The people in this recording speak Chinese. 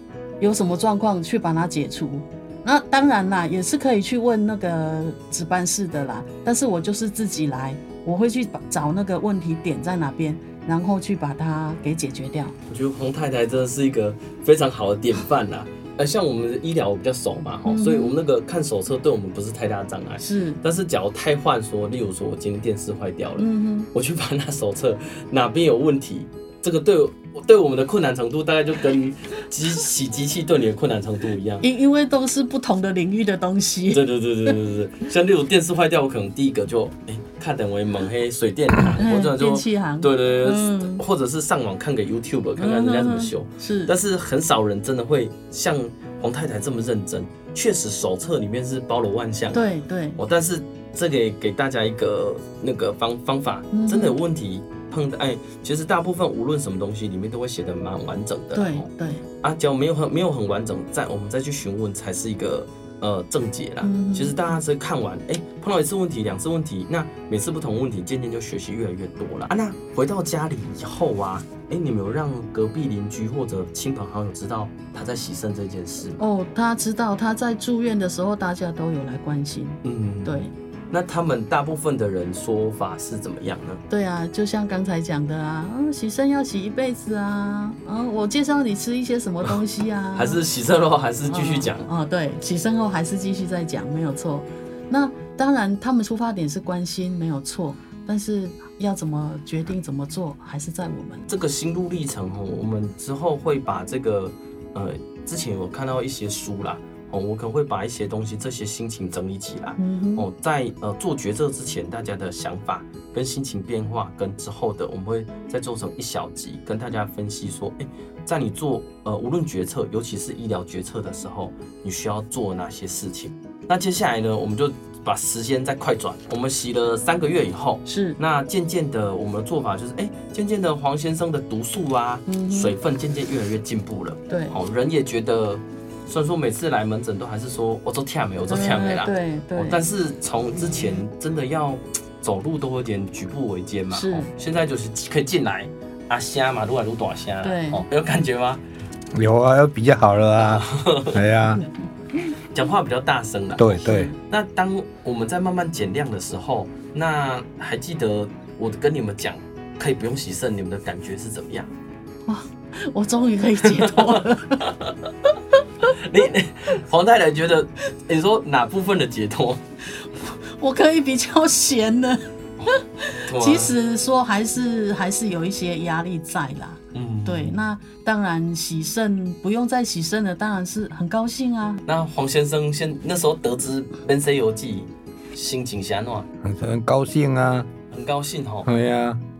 有什么状况去把它解除。那当然啦，也是可以去问那个值班室的啦，但是我就是自己来，我会去找那个问题点在哪边，然后去把它给解决掉。我觉得洪太太真的是一个非常好的典范啦。呃，像我们的医疗比较熟嘛，哈、嗯所以我们那个看手册对我们不是太大障碍。是，但是假如太换说，例如说我今天电视坏掉了，嗯 我去把那手册哪边有问题，这个对我对我们的困难程度大概就跟机洗机器对你的困难程度一样哼，。因因为都是不同的领域的东 西。对对对对对对对，像例如电视坏掉，我可能第一个就哎、看等为猛黑水电行，或嗯 者就电器行对对对，嗯或者是上网看个 YouTube 看看人家怎么修。是，但是很少人真的会像黄太太这么认真，确实手册里面是包罗万象。对对，哦，但是这个也给大家一个那个方方法，嗯真的有问题碰到哎，其实大部分无论什么东西里面都会写的蛮完整的啦。对哦对，啊，只要没有很没有很完整，再我们再去询问才是一个呃正解啦。嗯其实大家是看完，哎、碰到一次问题、两次问题，那每次不同问题，渐渐就学习越来越多了啊。那回到家里以后啊，哎、你们有让隔壁邻居或者亲朋好友知道他在洗肾这件事吗？哦，他知道他在住院的时候，大家都有来关心。嗯，哦对。那他们大部分的人说法是怎么样呢？，对啊，就像刚才讲的啊，啊洗肾要洗一辈子啊，啊，我介绍你吃一些什么东西啊 还是洗肾后还是继续讲？哦。哦，对，起身后还是继续再讲，没有错。那当然，他们出发点是关心，没有错，但是要怎么决定怎么做，还是在我们。这个心路历程哦，我们之后会把这个呃，之前有看到一些书啦，哦，我可能会把一些东西这些心情整理起来。嗯哼，哦，在呃做决策之前，大家的想法跟心情变化，跟之后的，我们会再做成一小集，跟大家分析说，诶，在你做呃无论决策，尤其是医疗决策的时候，你需要做哪些事情。那接下来呢，我们就把时间再快转，我们洗了三个月以后，是，那渐渐的，我们的做法就是，哎、渐渐的，黄先生的毒素啊，嗯哼水分渐渐越来越进步了。对，哦，人也觉得，虽然说每次来门诊都还是说我都跳没，我都跳没啦呃，对哦对，但是从之前真的要走路都有点举步维艰嘛。是哦现在就是可以进来，啊虾嘛，撸来撸短虾。对哦，有感觉吗？有啊，要比较好了啊，哦 哎呀，讲话比较大声了。对对，那当我们在慢慢减量的时候，那还记得我跟你们讲可以不用洗肾，你们的感觉是怎么样？我终于可以解脱了。 你 你黄太太觉得欸你说哪部分的解 脱？ 我可以比较闲的。对啊其，实说还是还是有一些压力在啦。嗯，对，。那当然喜肾不用再喜肾了，当然是很高兴啊。那黄先生现那时候得知《奔 C 游记》，心情是安怎样？很高兴啊，很高兴吼。对呀、